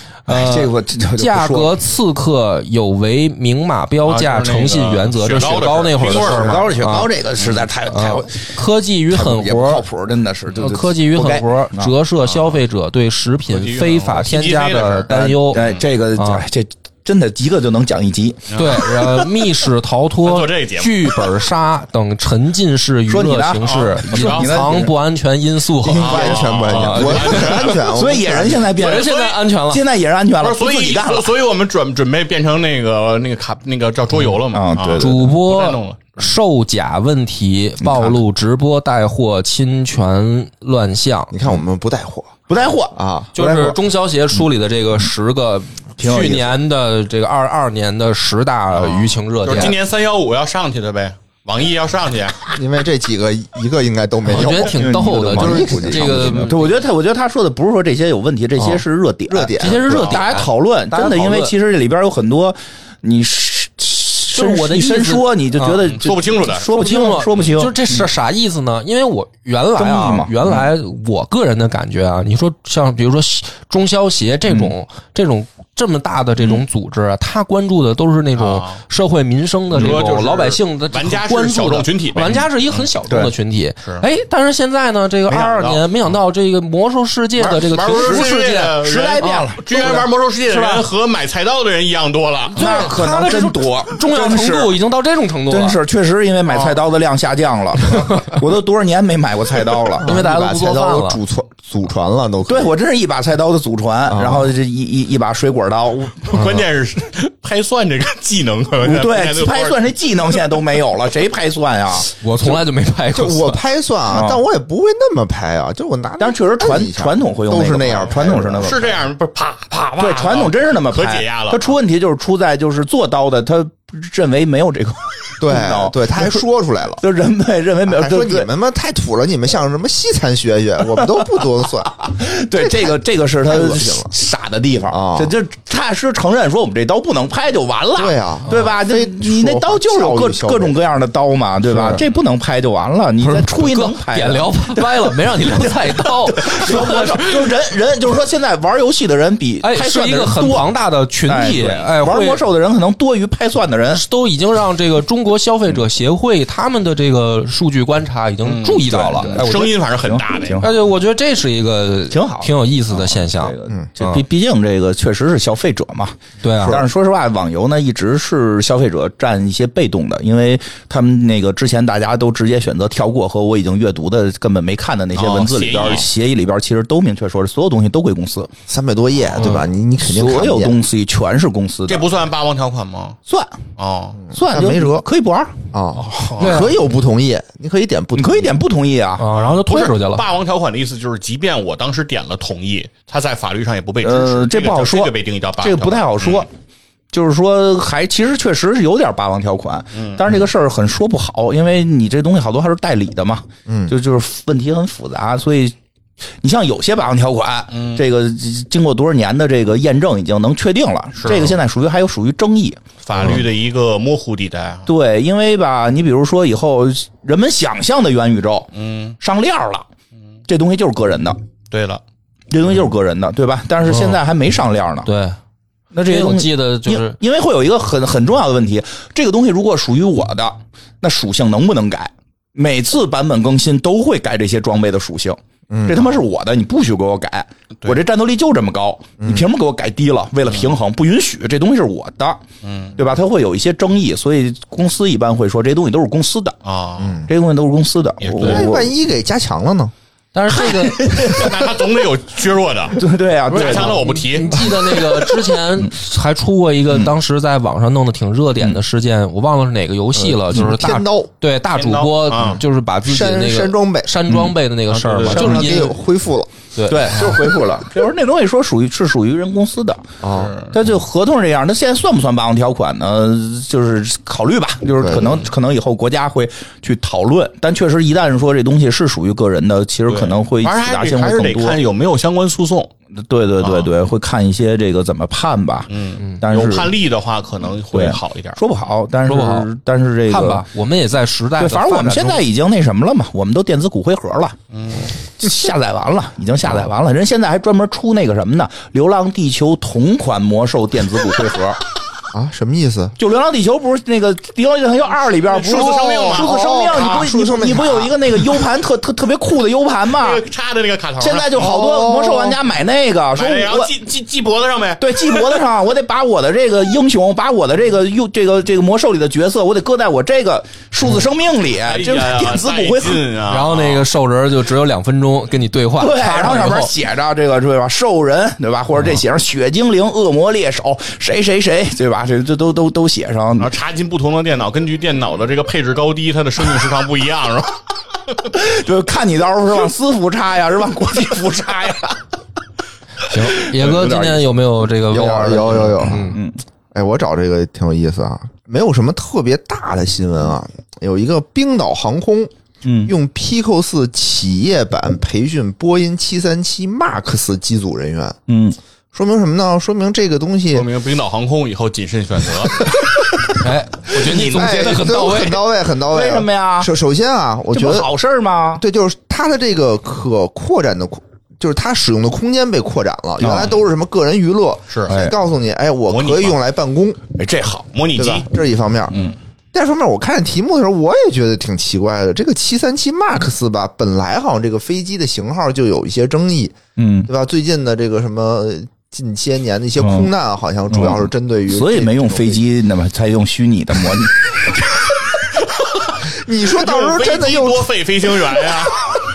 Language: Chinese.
哎呃，这个我这就就价不说了格刺客有违明码标价啊就是那诚个信原则，这雪雪糕糕的那会儿事的儿事儿雪嘛高雪啊高这个实在太太科技与太狠也不靠活。呃谱，真的是就就科技与狠活不该嗯啊折射消费者对食科技品与非狠活法添信息加飞的事的儿担忧，哎，这个啊哎这真的一个就能讲一集。对， 呃，密室逃脱啊做这个节、目剧本杀等沉浸式娱说你乐的啊形式，说隐你的啊藏不安全因素。 不安全不安全，啊我很安全，所以野人现在变本人成现在安全了，现在野人安全不了，是，所不自以己干了。所以我们准准备变成那个那个卡那个叫桌游了嘛？嗯啊对对主播不再弄了售假问题嗯暴露直播带货侵权乱象，你看我们不带货不带货啊，就是中消协梳理的这个十个嗯挺有意去思啊年的这个二二年的十大舆情热就是今点，年三幺五要上去的呗，网易要上去，因为这几个一个应该都没我有觉。得挺逗的，就网易是估计这上不个对，我觉得他，我觉得他说的不是说这些有问题，这些是热点，啊热点这些是嗯哦热点啊大家讨论，大家真的，讨因论为其实这里边有很多你是就是我的意思啊嗯深说，你就觉得就说不清楚的说不清了，说不清，嗯就是这是啥意思呢？因为我原来争议啊嘛，嗯原来我个人的感觉啊，你说像比如说中消协这种嗯这种这么大的这种组织啊，他关注的都是那种啊社会民生的这你说就种是老百姓的玩家是关小注的众群体呗玩家是一个很小众的对群体是。哎，但是现在呢，这个没二想二到年，没想到这个魔兽世界的这个停玩服魔兽事世界件。的时代人变啊了居然玩魔兽世界的人和买菜刀的人一样多了。那可他的能这真种多，重要真程是度已经到这种啊程度了，真是，确实因为买菜刀的量下 降了，我都多少年没买过菜刀了。因为大家都把不菜做饭刀了。祖传祖传了都可以 对我真是一把菜刀的祖传，啊然后这一一一把水 果刀，关键是拍蒜这个技能，嗯对，拍蒜这技能现在都没有了，谁拍 蒜呀？我从来就没拍就过。我拍算啊啊，但我也不会那么拍啊，就我拿那个但是确实传按一下传统会用都那是个那样，拍传统是那是么是这样，不是啪啪啪，对，传统真是那么可拍。解压了。他出问题就是出在就是做刀的，他认为没有这个，对对，他还说出来 了。 就人们认为没有啊还。说对你们嘛太土了，你们向什么西餐学 学，我们都不多算。对对这个这个是他太恶心了傻的地方啊这这踏实承认说我们这刀不能拍就完了，对啊对吧？这你那刀就是有各教育消费各种各样的刀嘛，对吧？这不能拍就完了，你再出一哥能拍点的聊歪了，没让你聊菜刀。 说不上就是人人就是说，现在玩游戏的人比哎，拍是算一的个人很多庞大的群体，对哎，玩会魔兽的人可能多于拍算的人。都已经让这个中国消费者协会他们的这个数据观察已嗯经注意到了。哎，我觉声得，音反正很大行的行。而且我觉得这是一个挺好挺有意思的现象啊这。个，嗯这毕毕竟这个确实是消费者嘛，对啊，但是说实话，网游呢一直是消费者占一些被动的，因为他们那个之前大家都直接选择跳过和我已经阅读的根本没看的那些文字里边、哦协议协议里边，其实都明确说是所有东西都归公司，三百多页对吧？你你肯定看所不有见东西全是公司的，这不算霸王条款吗？算哦，算但就没辙可以不玩，啊，对啊可以有不同意，你可以点不你同意，可以点不同意啊。啊，然后就不推是出去了。霸王条款的意思就是，即便我当时点了同意，它在法律上也不被支持。呃，这这个不好叫说，这个被定义叫霸王这条嗯个款，不太好说。就是说还，其实确实是有点霸王条款，嗯但是这个事儿很说不好，因为你这东西好多还是代理的嘛，嗯，就就是问题很复杂，所以你像有些霸王条款，嗯这个经过多少年的这个验证已经能确定了，啊这个现在属于还有属于争议，法律的一个模糊地带啊。对，因为吧，你比如说以后人们想象的元宇宙，嗯，上料了，嗯这东西就是个人的，对了，这东西就是个人的，对吧？但是现在还没上料呢，对，那这因些为我东西记得就是因因为会有一个很很重要的问题，这个东西如果属于我的，那属性能不能改？每次版本更新都会改这些装备的属性，这他妈是我的，你不许给我改，我这战斗力就这么高，你凭什么给我改低了？为了平衡，不允许，这东西是我的，嗯，对吧？它会有一些争议，所以公司一般会说这些东西都是公司的，啊，这些东西都是公司的，也我对哎我 万一给加强了呢？但是这个那他总得有削弱的。对对啊，加对强了我不提你，记得那个之前还出过一个，当时在网上弄得挺热点的事件，我忘了是哪个游戏了，就是大天刀对大主天刀播啊就是把自己的删那个删装备删装备的那个事儿嘛，嗯就是让它因给为恢复了对，就是回复 了，哦就是那东西说属于是属于人公司的，啊，他就合同是这样，那现在算不算霸王条款呢？就是考虑吧，就是可能可能以后国家会去讨论，但确实一旦说这东西是属于个人的， 其实可能会反正复杂还是性得还会是得更多看。有没有相关诉讼，对对对对，会看一些这个怎么判吧。嗯，但有是判例的话可能会对好一点。说不好，但是说不好但是这看个吧，我们也在时代对，的反正我们现发在展中已经那什么了嘛，我们都电子骨灰盒了，嗯，下载完了，已经下载完了。人现在还专门出那个什么呢，《流浪地球》同款魔兽电子骨灰盒。啊，什么意思？就《流浪地球》不是那个《流浪地球二》里边不是数字生命吗数字生哦卡数字命，你生命不你你不卡有一个那个 U 盘特特特别酷的 U 盘吗那？个插的那个卡头上，现在就好多哦魔兽玩家买那个，说买了然后我系系系脖子上呗。对系脖子上，我得把我的这个英雄，把我的这个用这个这个魔兽里的角色，我得搁在我这个数字生命里，哎就是电子骨灰盒。啊！然后那个兽人就只有两分钟跟你对话，对，插上然后上以面写着这个对吧，兽人对吧，或者这嗯写上血精灵、恶魔猎手，谁谁谁对吧，这这都都都写上啊然，后插进不同的电脑，根据电脑的这个配置高低，它的生命时长不一样，是 吧？就是看你到时候是往私服插呀，是往国际服插 呀。行，野哥今天有没有这个有味儿有有有，嗯嗯，哎，我找这个挺有意思啊，没有什么特别大的新闻啊，有一个冰岛航空。嗯，用 Pico 四企业版培训波音七三七 MAX 机组人员，嗯，说明什么呢？说明这个东西说明冰岛航空以后谨慎选 择。哎，我觉得你总结的很到哎对位很。到位，很到位。为什么呀首首先啊，我这觉不得好事儿吗？对，就是它的这个可扩展的空，就是它使用的空间被扩展了。原来都是什么个人娱乐，是现在告诉你，哎，我模拟可以嘛用来办公，哎，这好，模拟对机吧？这是一方面。嗯。第二方面，我看题目的时候，我也觉得挺奇怪的。这个七三七 MAX 吧，本来好像这个飞机的型号就有一些争议，嗯，对吧？最近的这个什么呃近些年的一些空难，好像主要是针对于、嗯所以没用飞。机，那么才用虚拟的 模拟。你说到时候真的用用飞机多费飞行员呀、